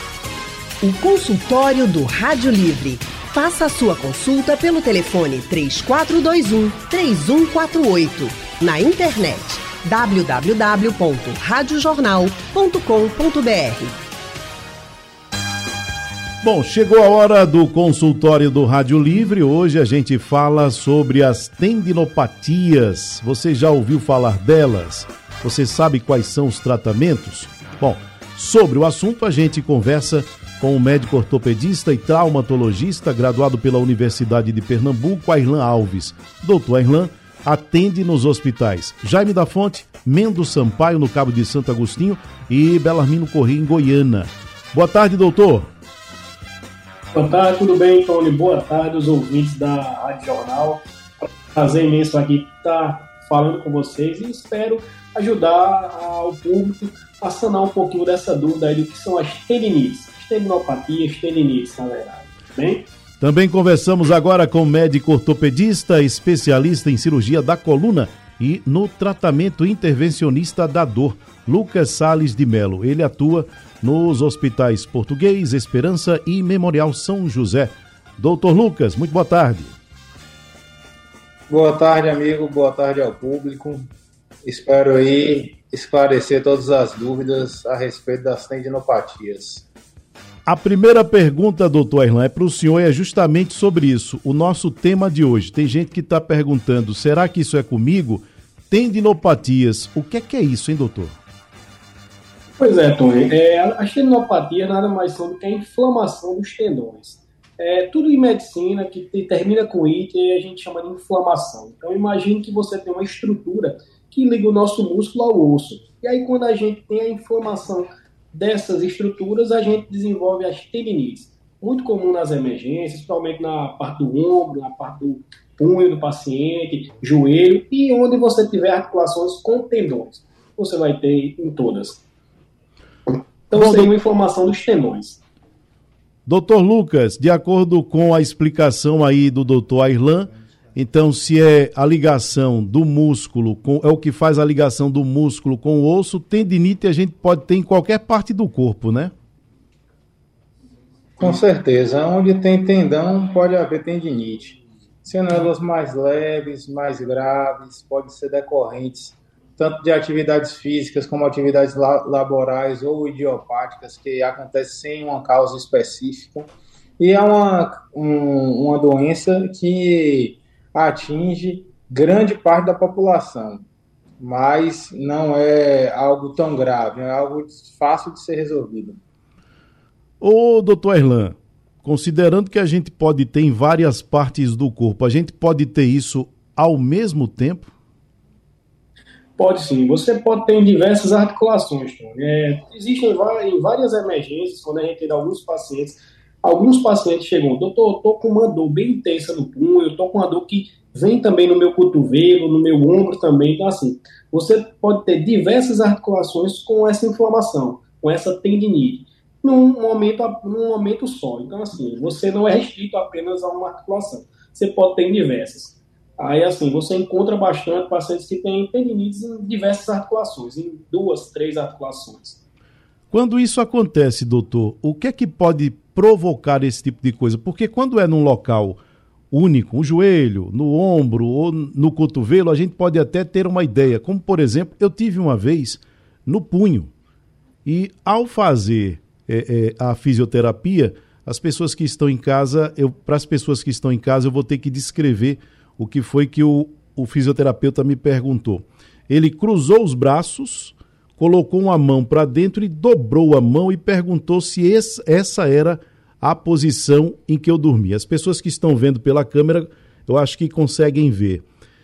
O consultório do Rádio Livre. Faça a sua consulta pelo telefone 3421 3148. Na internet www.radiojornal.com.br Bom, chegou a hora do consultório do Rádio Livre. Hoje a gente fala sobre as tendinopatias. Você já ouviu falar delas? Você sabe quais são os tratamentos? Bom, sobre o assunto a gente conversa com o médico ortopedista e traumatologista graduado pela Universidade de Pernambuco, Airlan Alves. Doutor Airlan atende nos hospitais Jaime da Fonte, Mendo Sampaio, no Cabo de Santo Agostinho e Belarmino Corrêa, em Goiânia. Boa tarde, doutor. Boa tarde, tudo bem, Tony? Boa tarde, os ouvintes da Rádio Jornal. Prazer imenso aqui estar falando com vocês e espero ajudar o público a sanar um pouquinho dessa dúvida aí do que são as tendinites, as tendinopatias, tendinites, na verdade. Bem? Também conversamos agora com o médico ortopedista, especialista em cirurgia da coluna e no tratamento intervencionista da dor, Lucas Sales de Melo. Ele atua nos hospitais Português, Esperança e Memorial São José. Doutor Lucas, muito boa tarde. Boa tarde, amigo. Boa tarde ao público. Espero aí esclarecer todas as dúvidas a respeito das tendinopatias. A primeira pergunta, doutor Erlan, é para o senhor e é justamente sobre isso. O nosso tema de hoje. Tem gente que está perguntando: será que isso é comigo? Tendinopatias. O que é que é isso, hein, doutor? Pois é, Tony. É, a tendinopatia nada mais são do que a inflamação dos tendões. É, tudo em medicina que termina com it a gente chama de inflamação. Então imagine que você tem uma estrutura que liga o nosso músculo ao osso. E aí quando a gente tem a inflamação dessas estruturas, a gente desenvolve as tendinites. Muito comum nas emergências, principalmente na parte do ombro, na parte do punho do paciente, joelho e onde você tiver articulações com tendões. Você vai ter em todas. Então, Bom, uma informação dos tendões. Doutor Lucas, de acordo com a explicação aí do doutor Airlan, então se é a ligação do músculo, com, é o que faz a ligação do músculo com o osso, tendinite a gente pode ter em qualquer parte do corpo, né? Com certeza. Onde tem tendão, pode haver tendinite. Sendo elas mais leves, mais graves, podem ser decorrentes tanto de atividades físicas como atividades laborais ou idiopáticas que acontecem sem uma causa específica. E é uma, um, uma doença que atinge grande parte da população, mas não é algo tão grave, é algo fácil de ser resolvido. Ô, doutor Erlan, considerando que a gente pode ter em várias partes do corpo, a gente pode ter isso ao mesmo tempo? Pode sim. Você pode ter diversas articulações, Tony. É, existem em várias emergências, quando a gente tem alguns pacientes, alguns pacientes chegam, doutor, eu tô com uma dor bem intensa no punho, tô com uma dor que vem também no meu cotovelo, no meu ombro também. Então, assim, você pode ter diversas articulações com essa inflamação, com essa tendinite, num momento, num momento só. Então, assim, você não é restrito apenas a uma articulação. Você pode ter diversas. Aí, assim, você encontra bastante pacientes que têm tendinites em diversas articulações, em duas, três articulações. Quando isso acontece, doutor, o que é que pode provocar esse tipo de coisa? Porque quando é num local único, o joelho, no ombro ou no cotovelo, a gente pode até ter uma ideia. Como, por exemplo, eu tive uma vez no punho. E ao fazer é, é, a fisioterapia, as pessoas que estão em casa, para as pessoas que estão em casa, eu vou ter que descrever o que foi que o, o fisioterapeuta me perguntou. Ele cruzou os braços, colocou uma mão para dentro e dobrou a mão e perguntou se esse, essa era a posição em que eu dormia. As pessoas que estão vendo pela câmera, eu acho que conseguem ver.